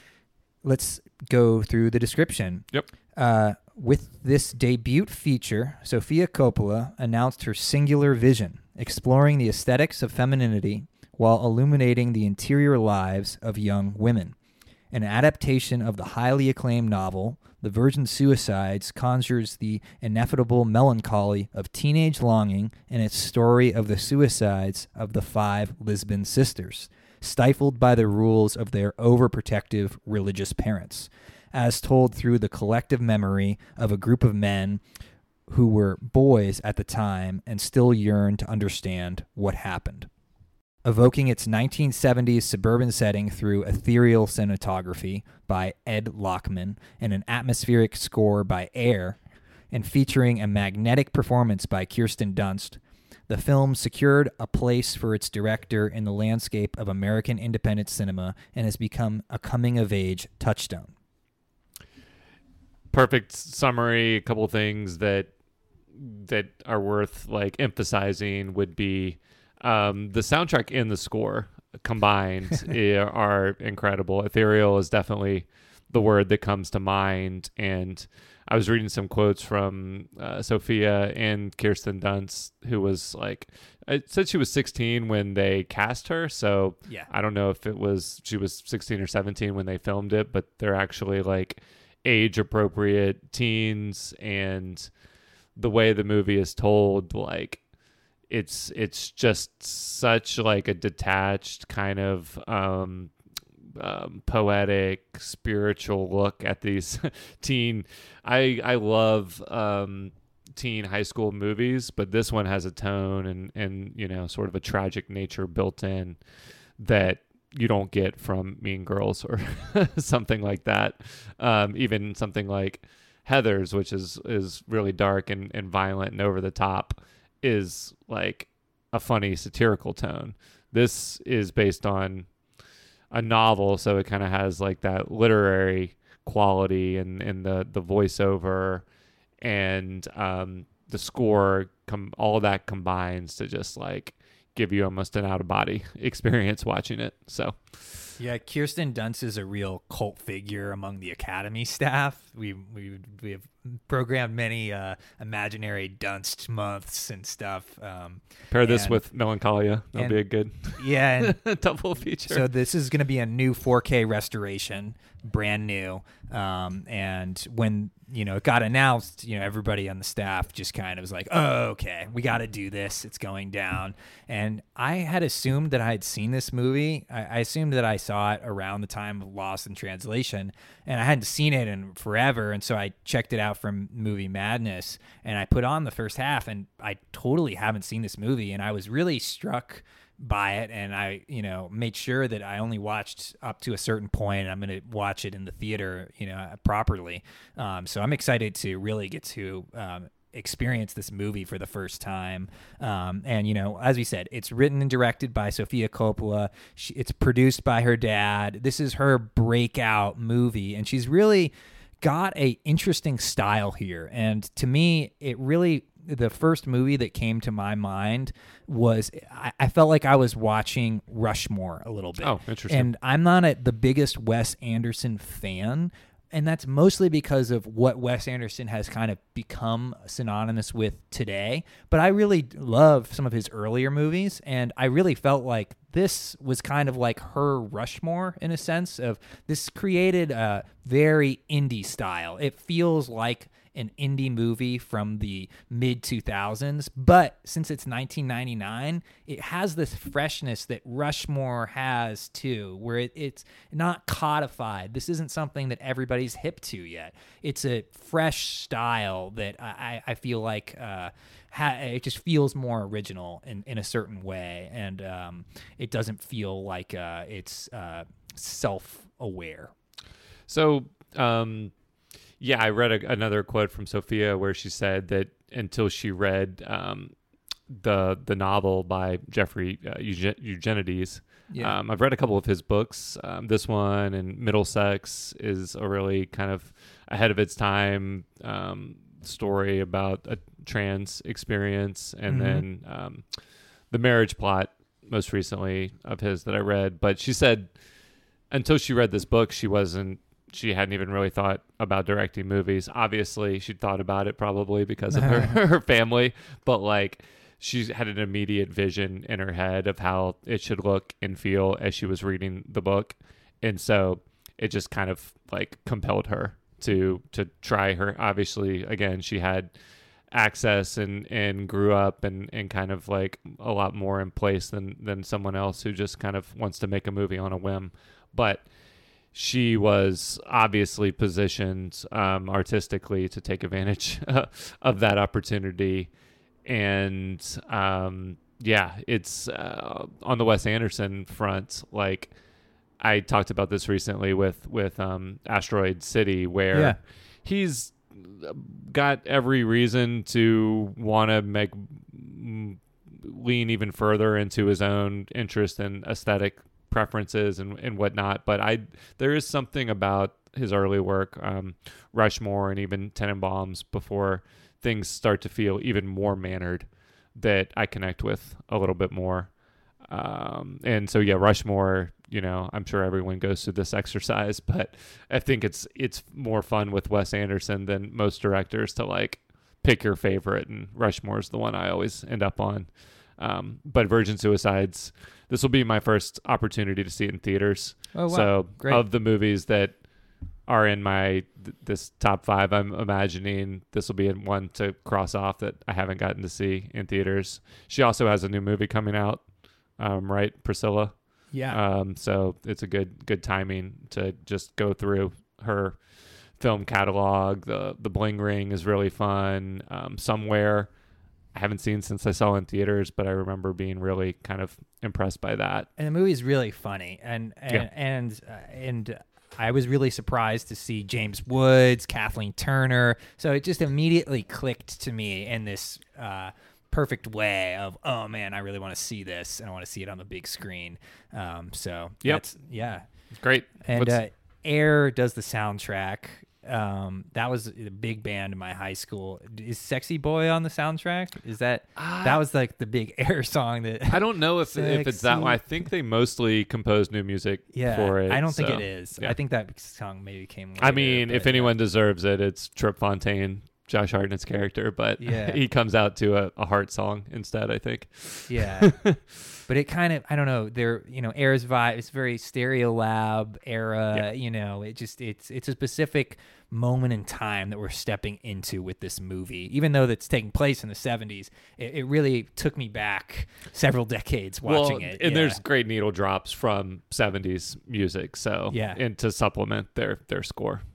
let's go through the description. Yep. Uh, with this debut feature, Sofia Coppola announced her singular vision, exploring the aesthetics of femininity while illuminating the interior lives of young women. An adaptation of the highly acclaimed novel, The Virgin Suicides conjures the ineffable melancholy of teenage longing in its story of the suicides of the five Lisbon sisters, stifled by the rules of their overprotective religious parents, as told through the collective memory of a group of men who were boys at the time and still yearn to understand what happened evoking its 1970s suburban setting through ethereal cinematography by Ed Lachman and an atmospheric score by Air, and featuring a magnetic performance by Kirsten Dunst. The film secured a place for its director in the landscape of American independent cinema and has become a coming of age touchstone. Perfect summary. A couple things that that are worth like emphasizing would be um, the soundtrack and the score combined are incredible. Ethereal is definitely the word that comes to mind. And I was reading some quotes from uh, Sofia and Kirsten Dunst, who was like, it said she was 16 when they cast her. So yeah. I don't know if it was she was 16 or 17 when they filmed it, but they're actually like age appropriate teens. And the way the movie is told, like, it's it's just such like a detached kind of um, um, poetic spiritual look at these teen i i love um, teen high school movies but this one has a tone and and you know sort of a tragic nature built in that you don't get from mean girls or something like that. Um, even something like heathers which is is really dark and, and violent and over the top is like a funny satirical tone. This is based on a novel, so it kind of has like that literary quality and and the the voiceover and um, the score. Com- all that combines to just like give you almost an out of body experience watching it. So. Yeah, Kirsten Dunst is a real cult figure among the Academy staff. We we we have programmed many uh, imaginary Dunst months and stuff. Um, Pair this with Melancholia. That'll and, be a good yeah and, double feature. So this is going to be a new 4K restoration, brand new. Um, and when you know it got announced, you know everybody on the staff just kind of was like, "Oh, okay, we got to do this. It's going down." And I had assumed that I had seen this movie. I, I assumed that I saw it around the time of Lost in Translation, and I hadn't seen it in forever. And so I checked it out from Movie Madness, and I put on the first half, and I totally haven't seen this movie, and I was really struck by it and I, you know, made sure that I only watched up to a certain point. I'm going to watch it in the theater, you know, properly. Um, so I'm excited to really get to um, experience this movie for the first time. Um, and you know, as we said, it's written and directed by Sofia Coppola. She, it's produced by her dad. This is her breakout movie, and she's really got a interesting style here. And to me, it really the first movie that came to my mind was I, I, felt like I was watching Rushmore a little bit. Oh, interesting. And I'm not a, the biggest Wes Anderson fan, and that's mostly because of what Wes Anderson has kind of become synonymous with today. But I really love some of his earlier movies, and I really felt like this was kind of like her Rushmore in a sense of this created a very indie style. It feels like an indie movie from the mid 2000s, but since it's 1999, it has this freshness that Rushmore has too, where it, it's not codified. This isn't something that everybody's hip to yet. It's a fresh style that I, I feel like. Uh, ha- it just feels more original in, in a certain way, and um, it doesn't feel like uh, it's uh, self aware. So, um, yeah, I read a, another quote from Sofia where she said that until she read um, the the novel by Jeffrey uh, Eugenides, yeah. um, I've read a couple of his books. Um, this one and Middlesex is a really kind of ahead of its time um, story about a trans experience, and mm-hmm. then um, the marriage plot most recently of his that I read. But she said until she read this book, she wasn't she hadn't even really thought about directing movies. Obviously, she'd thought about it probably because of her, her family, but like she had an immediate vision in her head of how it should look and feel as she was reading the book. And so it just kind of like compelled her to to try her obviously again she had access and and grew up and and kind of like a lot more in place than than someone else who just kind of wants to make a movie on a whim but she was obviously positioned um, artistically to take advantage of that opportunity and um, yeah it's uh, on the wes anderson front like I talked about this recently with with um, Asteroid City, where Yeah. he's got every reason to want to make mm, lean even further into his own interest and aesthetic preferences and, and whatnot. But I there is something about his early work, um, Rushmore and even Tenenbaums, before things start to feel even more mannered that I connect with a little bit more. Um, and so yeah, Rushmore, you know, I'm sure everyone goes through this exercise, but I think it's it's more fun with Wes Anderson than most directors to like pick your favorite, and Rushmore's the one I always end up on. Um, but Virgin Suicides, this will be my first opportunity to see it in theaters. Oh, wow. So Great. of the movies that are in my th- this top five, I'm imagining this will be one to cross off that I haven't gotten to see in theaters. She also has a new movie coming out, um, right, Priscilla? Yeah. Um, so it's a good good timing to just go through her film catalog. The the Bling Ring is really fun. Um, Somewhere I haven't seen since I saw it in theaters, but I remember being really kind of impressed by that. and the movie's really funny and and Yeah. and, uh, and I was really surprised to see James Woods, Kathleen Turner. So it just immediately clicked to me in this uh, perfect way of oh man, I really want to see this and I want to see it on the big screen. Um, so Yep. that's- yeah, It's great. and uh, Air does the soundtrack. Um, that was a big band in my high school. Is "Sexy Boy" on the soundtrack? Is that that was like the big Air song that I don't know if if it's that one. I think they mostly composed new music Yeah, for it. I don't think it is. yeah. I think that song maybe came. I mean, if uh, anyone deserves it, it's Trip Fontaine, Josh Hartnett's character, but Yeah. he comes out to a, a heart song instead, I think. yeah, but it kind of I don't know. There, you know, Air's vibe. It's very Stereolab era. Yeah. You know, it just it's it's a specific moment in time that we're stepping into with this movie. Even though that's taking place in the '70s, it, it really took me back several decades watching well, it. And yeah. there's great needle drops from 70s music, so Yeah. and to supplement their their score.